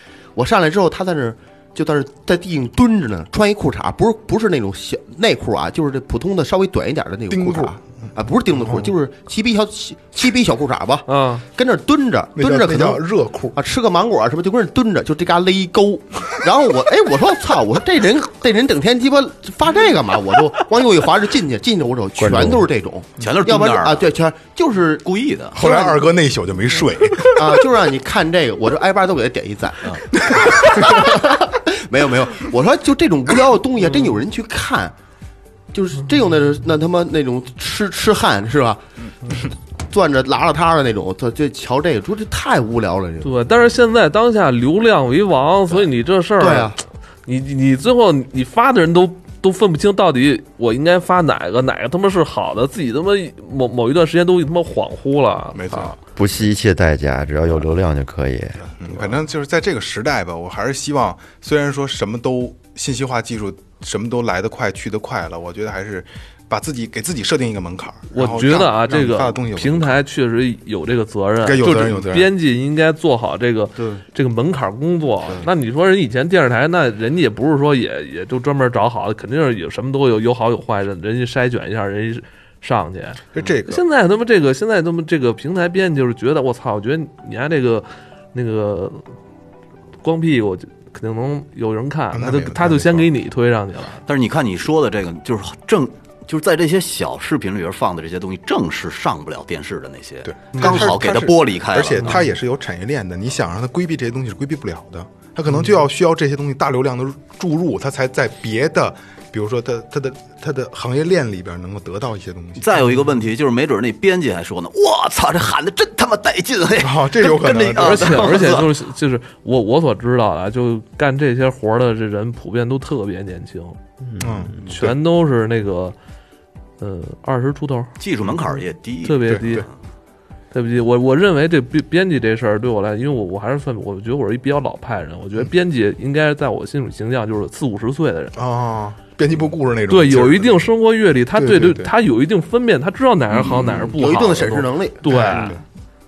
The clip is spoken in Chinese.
我上来之后她在那儿就在那儿在地上蹲着呢，穿一裤衩，不是不是那种小内裤啊，就是这普通的稍微短一点的那种钉裤子衩裤嗯啊，不是钉子裤，就是齐逼小齐齐逼小裤衩吧，嗯，跟那儿蹲着那叫蹲着可那能叫热裤，啊，吃个芒果啊什么，就跟那蹲着，就这嘎勒一沟。然后我，哎，我说操，我说这人这人整天鸡巴发这干嘛？我就往右一滑就进去，进去我手全都是这种，全都是要不蹲那然儿啊，的对，全就是故意的。后来二哥那一宿就没睡，啊，就让你看这个，我这挨巴都给他点一赞啊。 没有没有，我说就这种无聊的东西，啊真有人去看，就是这种的，那他妈那种痴痴汉是吧？ 攥着拉拉他的那种，就就瞧这个，说这太无聊了，这个。对，但是现在当下流量为王，所以你这事儿，对啊，你你你最后你发的人都都分不清到底我应该发哪个，哪个他妈是好的，自己他妈某某一段时间都他妈恍惚 了，啊没错。不惜一切代价，只要有流量就可以。啊嗯反正就是在这个时代吧，我还是希望，虽然说什么都信息化技术什么都来得快去得快了，我觉得还是把自己给自己设定一个门槛儿。我然后觉得让啊，让这发的个东西有平台确实有这个责任，该有责任就是有责任编辑应该做好这个这个门槛工作。那你说人以前电视台，那人家也不是说也也就专门找好的，肯定是有什么都有，有好有坏的，人家筛选一下，人家上去。就这个现在他妈这个，现在他妈这个平台编辑就是觉得我操，我觉得你家这个那个光屁股肯定能有人啊看，他就他就先给你推上去了。但是你看你说的这个，就是正就是在这些小视频里边放的这些东西，正是上不了电视的那些，对刚好给它剥离开了而嗯且它也是有产业链的，你想让它规避这些东西是规避不了的，它可能就要需要这些东西大流量的注入，它才在别的，比如说它它的它的行业链里边能够得到一些东西。再有一 个问题就是，没准那编辑还说呢：“我操，这喊的真他妈带劲！”啊嘿， 哦这有可能跟那而且而且就是是就是我我所知道的啊，就干这些活儿的这人普遍都特别年轻，嗯，全都是那个，呃，二十出头，技术门槛儿也低，特别对低对，特别低。我我认为这编编辑这事儿对我来，因为我我还是算，我觉得我是一比较老派人，我嗯觉得编辑应该在我心里形象就是四五十岁的人。哦，编辑部故事那种对，劲儿有一定生活阅历，他对对对嗯他有一定分辨，他知道哪儿好哪儿不好，有一定的审视能力对，哎